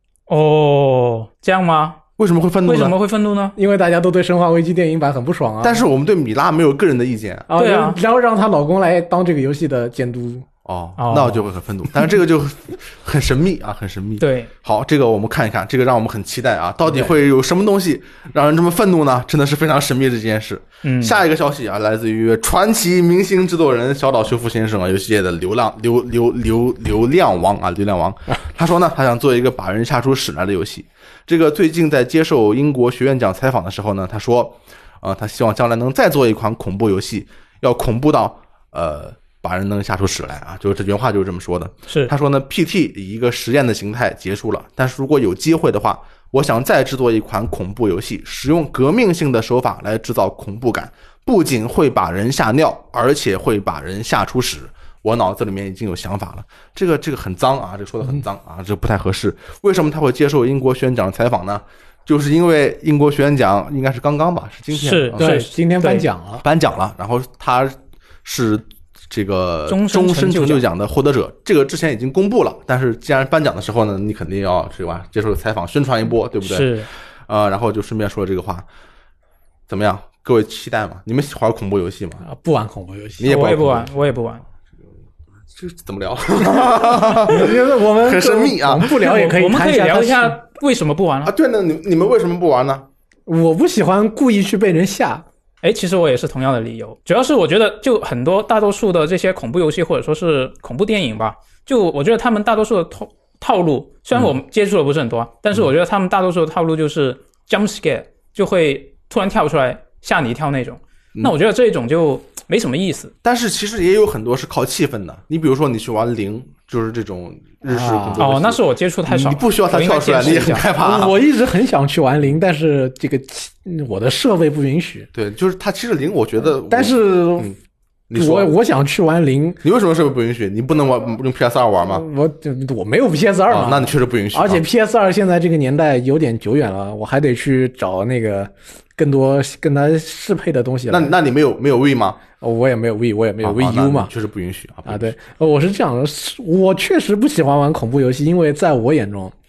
哦，这样吗？为什么会愤怒为呢？什么会愤怒呢？因为大家都对《生化危机》电影版很不爽啊。但是我们对米拉没有个人的意见啊啊，对啊然后让她老公来当这个游戏的监督。哦哦，那我就会很愤怒。但是这个就很神秘啊，很神秘。， 对，好，这个我们看一看，这个让我们很期待啊，到底会有什么东西让人这么愤怒呢？真的是非常神秘的这件事。嗯，下一个消息啊，来自于传奇明星制作人小岛秀夫先生啊，游戏界的流浪流流流流量王啊，流量王。他说呢，他想做一个把人吓出屎来的游戏。这个最近在接受英国学院奖采访的时候呢，他说，啊、他希望将来能再做一款恐怖游戏，要恐怖到呃把人能吓出屎来啊，就是这原话就是这么说的。是他说呢，PT 以一个实验的形态结束了，但是如果有机会的话，我想再制作一款恐怖游戏，使用革命性的手法来制造恐怖感，不仅会把人吓尿，而且会把人吓出屎。我脑子里面已经有想法了，这个这个很脏啊，这个说的很脏嗯啊，这不太合适。为什么他会接受英国学院奖的采访呢？就是因为英国学院奖应该是刚刚吧，是今天是啊对今天颁奖了。颁奖了，然后他是这个终身终身成就成就奖的获得者，这个之前已经公布了，但是既然颁奖的时候呢，你肯定要是吧，接受采访宣传一波，对不对？是，啊、然后就顺便说这个话，怎么样？各位期待吗？你们喜欢恐怖游戏吗？啊，不玩恐怖游戏 你，也不我玩也不玩，我也不玩，这怎么聊？啊我觉得我们很神秘啊我们不聊也可以我们谈可以聊它一是。下为什么不玩啊，了。对呢，你你们为什么不玩呢？我不喜欢故意去被人吓，哎，其实我也是同样的理由，主要是我觉得就很多大多数的这些恐怖游戏或者说是恐怖电影吧，就我觉得他们大多数的套套路，虽然我们接触的不是很嗯多，但是我觉得他们大多数的套路就是 jump scare，就会突然跳出来吓你一跳那种。嗯那我觉得这种就没什么意思。但是其实也有很多是靠气氛的，你比如说你去玩零，就是这种日式恐怖游戏哦，那是我接触太少了，你不需要它我应该跳出来，见识你也一嗯很下害怕、 啊。我一直很想去玩零，但是这个嗯我的设备不允许。对，就是它其实零，我觉得我，嗯但是你说我我想去玩零，你为什么设备不允许？你不能玩用 PS 二玩吗？我我没有 PS 嗯二啊嘛，那你确实不允许啊。而且 PS 二现在这个年代有点久远了，我还得去找那个更多跟它适配的东西了。那那你没有没有 V 吗？哦我也没有 V，我也没有啊 VU 那嘛你。确实不允许啊。啊，对，呃我是这样的，是我确实不喜欢玩恐怖游戏，因为在我眼中，